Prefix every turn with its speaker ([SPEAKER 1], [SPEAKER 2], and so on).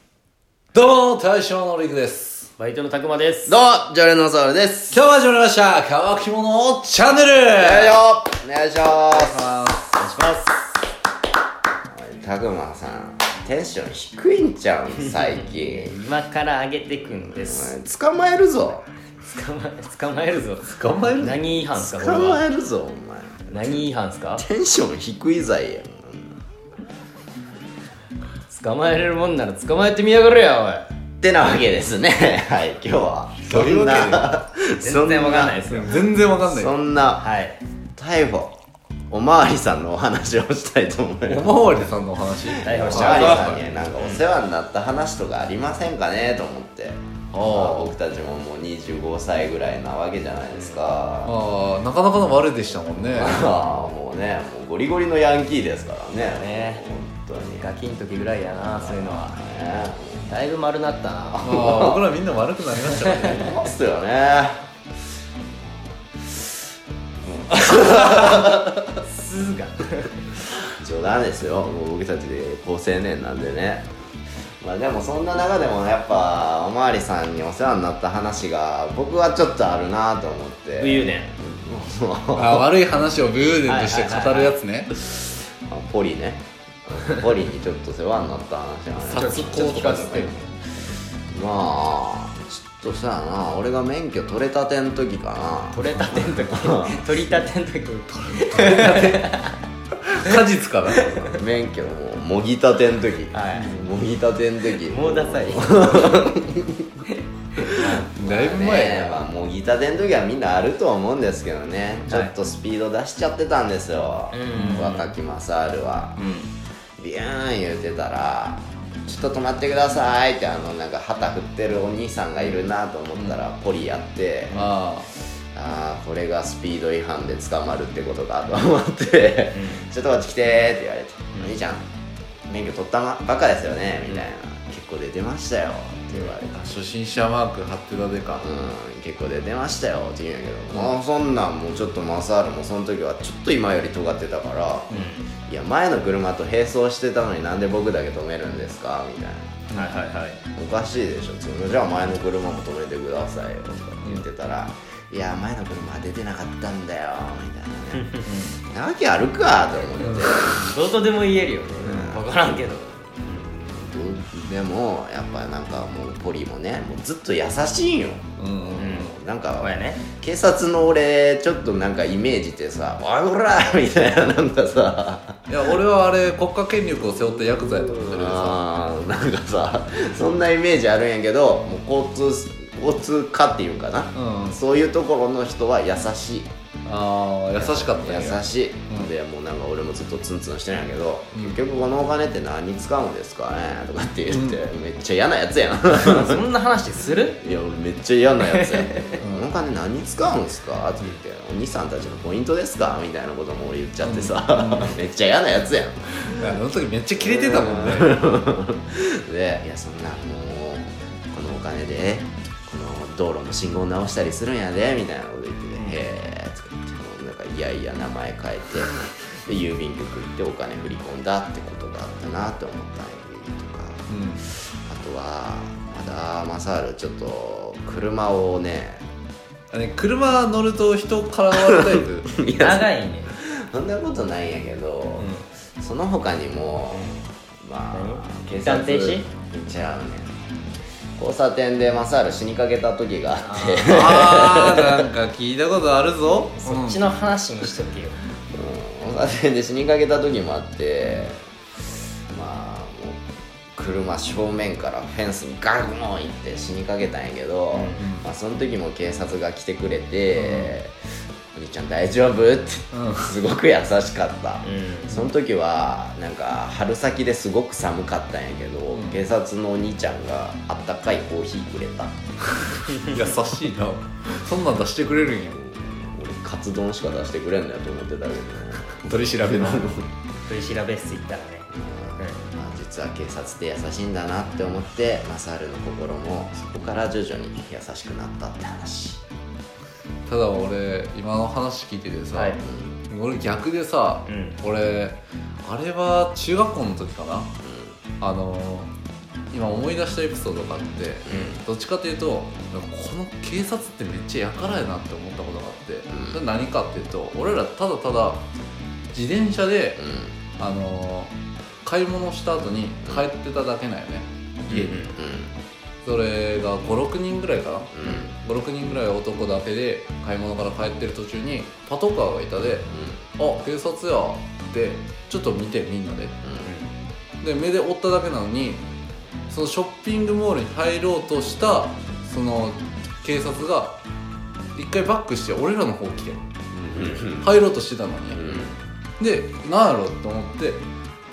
[SPEAKER 1] 大将のりくです。
[SPEAKER 2] バイトのたくまです。
[SPEAKER 3] どうも、常連のソウルです。
[SPEAKER 1] 今日も始まりました、乾き物チャンネル
[SPEAKER 3] よいしょお願いします。
[SPEAKER 2] お願いします。
[SPEAKER 3] たくまさん、テンション低いんちゃうん最近。
[SPEAKER 2] 今から上げてくんです。
[SPEAKER 3] お前 捕まえるぞ。
[SPEAKER 2] 捕まえ、 捕まえるぞ。
[SPEAKER 3] 捕まえる
[SPEAKER 2] 何違反です
[SPEAKER 3] 捕
[SPEAKER 2] かこれ
[SPEAKER 3] ま
[SPEAKER 2] は。
[SPEAKER 3] えるぞ、お前。
[SPEAKER 2] 何違反ですか
[SPEAKER 3] テンション低い罪やん。
[SPEAKER 2] 捕まえれるもんなら捕まえてみやがれや、
[SPEAKER 3] ってなわけですね。 はい、今日は。
[SPEAKER 1] そういうわけ
[SPEAKER 2] おい。全然わかんないですよ。
[SPEAKER 1] 全然わかんない。
[SPEAKER 3] そんな、
[SPEAKER 2] はい。
[SPEAKER 3] 逮捕、おまわりさんのお話をしたいと思います。
[SPEAKER 1] おまわりさんのお話。
[SPEAKER 2] 逮捕
[SPEAKER 3] お
[SPEAKER 2] し
[SPEAKER 3] まわり
[SPEAKER 2] た
[SPEAKER 3] さんになんかお世話になった話とかありませんかねと思って。まあ僕たちももう25歳ぐらいなわけじゃないですか。
[SPEAKER 1] ああ、なかなかの悪でしたもんね。
[SPEAKER 3] ああもうねもうゴリゴリのヤンキーですからね
[SPEAKER 2] ね
[SPEAKER 3] 本当にね
[SPEAKER 2] ガキん時ぐらいやな、そういうのは。
[SPEAKER 3] 思
[SPEAKER 2] だいぶ丸なった な。
[SPEAKER 1] ああ、僕らみんな悪くなりましたもん ね。
[SPEAKER 3] いますよね
[SPEAKER 2] すが。
[SPEAKER 3] 冗談ですよもう僕たちで高青年なんでねまあでもそんな中でもやっぱおまわりさんにお世話になった話が僕はちょっとあるなと思って
[SPEAKER 2] 冬ね。
[SPEAKER 1] あー悪い話をブーデンとして語るやつね。
[SPEAKER 3] あポリねポリにちょっと世話になった話が ね
[SPEAKER 1] 殺
[SPEAKER 2] ちょっ
[SPEAKER 1] 光
[SPEAKER 2] と聞
[SPEAKER 1] と
[SPEAKER 2] か
[SPEAKER 1] か
[SPEAKER 2] せ
[SPEAKER 1] せ
[SPEAKER 2] て
[SPEAKER 1] て。
[SPEAKER 3] まあちょっとさやな俺が免許取れたてん時かな
[SPEAKER 2] 取れたてん時。 取りたてん時。
[SPEAKER 1] 果実かな。
[SPEAKER 3] 免許ももぎたてん時
[SPEAKER 2] はい
[SPEAKER 3] もぎたてん時
[SPEAKER 2] もうダサい。
[SPEAKER 1] だいぶ前
[SPEAKER 3] ねまあ、もうギター手の時はみんなあると思うんですけどね、
[SPEAKER 2] い
[SPEAKER 3] ちょっとスピード出しちゃってたんですよ、
[SPEAKER 2] うん
[SPEAKER 3] 若きマサールは
[SPEAKER 2] うん。
[SPEAKER 3] ビューン言うてたら「ちょっと止まってください」ってあのなんか旗振ってるお兄さんがいるなと思ったら、ポリやって、あ
[SPEAKER 1] あ
[SPEAKER 3] あーこれがスピード違反で捕まるってことかと思って「ちょっとこっち来て」って言われて「お兄ちゃん免許取ったばっかですよね」みたいな「結構出てましたよ」って言われて
[SPEAKER 1] あ。初心者マーク貼ってたでか。
[SPEAKER 3] うん結構出てましたよって言うんやけど、まあそんなんもうちょっとマサールもその時はちょっと今より尖ってたから、いや前の車と並走してたのになんで僕だけ止めるんですかみたいな
[SPEAKER 2] はいはいはい。
[SPEAKER 3] おかしいでしょそのじゃあ前の車も止めてくださいよとか言ってたら、いや前の車は出てなかったんだよみたいな ねなわけあるかと思って、
[SPEAKER 2] どうとでも言えるよね。わからんけど。
[SPEAKER 3] でもやっぱなんかもうポリもねもうずっと優しいんよ
[SPEAKER 1] うんうん。
[SPEAKER 3] なんか
[SPEAKER 2] そうやね。
[SPEAKER 3] 警察の俺ちょっとなんかイメージってさ「おいこら!」みたいななんかさ
[SPEAKER 1] いや、俺はあれ、国家権力を背負ったヤクザやと思ってるけどさ。
[SPEAKER 3] あーなんかさそんなイメージあるんやけどもう交通交通課っていうんかな、
[SPEAKER 1] うん
[SPEAKER 3] そういうところの人は優しい
[SPEAKER 1] ああ、優しかったね。
[SPEAKER 3] 優しい、
[SPEAKER 1] うん
[SPEAKER 3] でもうなんか俺もずっとツンツンしてんやけど、
[SPEAKER 1] うん
[SPEAKER 3] 結局このお金って何に使うんですかねとかって言って、めっちゃ嫌なやつやな
[SPEAKER 2] そんな話する
[SPEAKER 3] いや俺めっちゃ嫌なやつや、 このお金何に使うんですか?」って言って「お兄さんたちのポイントですか?」みたいなことも俺言っちゃってさ、 めっちゃ嫌なやつやん
[SPEAKER 1] あの時めっちゃキレてたもんね。
[SPEAKER 3] で「いやそんなもうこのお金でこの道路の信号直したりするんやで」みたいなこと言ってて「へえ」とか言ってなんかいやいや名前変えてで郵便局行ってお金振り込んだってことがあったなって思ったりとか
[SPEAKER 1] うん。
[SPEAKER 3] あとはまだマサールちょっと車をね
[SPEAKER 1] あれ車乗ると人から割るタイプ
[SPEAKER 3] いや
[SPEAKER 2] 長いね。
[SPEAKER 3] そんなことないんやけど、その他にも、まあ
[SPEAKER 2] 何
[SPEAKER 3] 警
[SPEAKER 2] 一旦停止
[SPEAKER 3] ちゃうね交差点でマサール死にかけた時があって
[SPEAKER 1] あーなんか聞いたことあるぞ
[SPEAKER 2] そっちの話にしとけよ。
[SPEAKER 3] うん交差点で死にかけた時もあってまあもう車正面からフェンスにガーン行って死にかけたんやけど、まあ、その時も警察が来てくれて「お兄ちゃん大丈夫?」って
[SPEAKER 1] うん
[SPEAKER 3] すごく優しかった、
[SPEAKER 2] うん
[SPEAKER 3] その時はなんか春先ですごく寒かったんやけど、
[SPEAKER 1] ん
[SPEAKER 3] 警察のお兄ちゃんがあったかいコーヒーくれた
[SPEAKER 1] うん優しいなそんなん出してくれるんや
[SPEAKER 3] 俺カツ丼しか出してくれんのやと思ってたけどね
[SPEAKER 1] 取り調べの
[SPEAKER 2] 取り調べ室行ったらね。
[SPEAKER 3] まあ、実は警察って優しいんだなって思ってマサールの心もそこから徐々に優しくなったって話
[SPEAKER 1] ただ俺今の話聞いててさ、
[SPEAKER 2] はい
[SPEAKER 1] 俺逆でさ、
[SPEAKER 2] うん
[SPEAKER 1] 俺あれは中学校の時かな、あの今思い出したエピソードがあって
[SPEAKER 3] う
[SPEAKER 1] どっちかというとこの警察ってめっちゃやからやなって思ったことがあって、
[SPEAKER 3] ん
[SPEAKER 1] それ何かっていうと俺らただただ自転車で、
[SPEAKER 3] うん
[SPEAKER 1] あのー買い物した後に帰ってただけなんよね、家にそれが56人ぐらいかな
[SPEAKER 3] うんうん
[SPEAKER 1] 56人ぐらい男だけで買い物から帰ってる途中にパトカーがいたで「あ警察や」ってちょっと見てみんなでで目で追っただけなのにそのショッピングモールに入ろうとしたその警察が一回バックして俺らの方来て
[SPEAKER 3] うんうんうん
[SPEAKER 1] 入ろうとしてたの
[SPEAKER 3] う
[SPEAKER 1] に、
[SPEAKER 3] ん
[SPEAKER 1] でなんやろと思って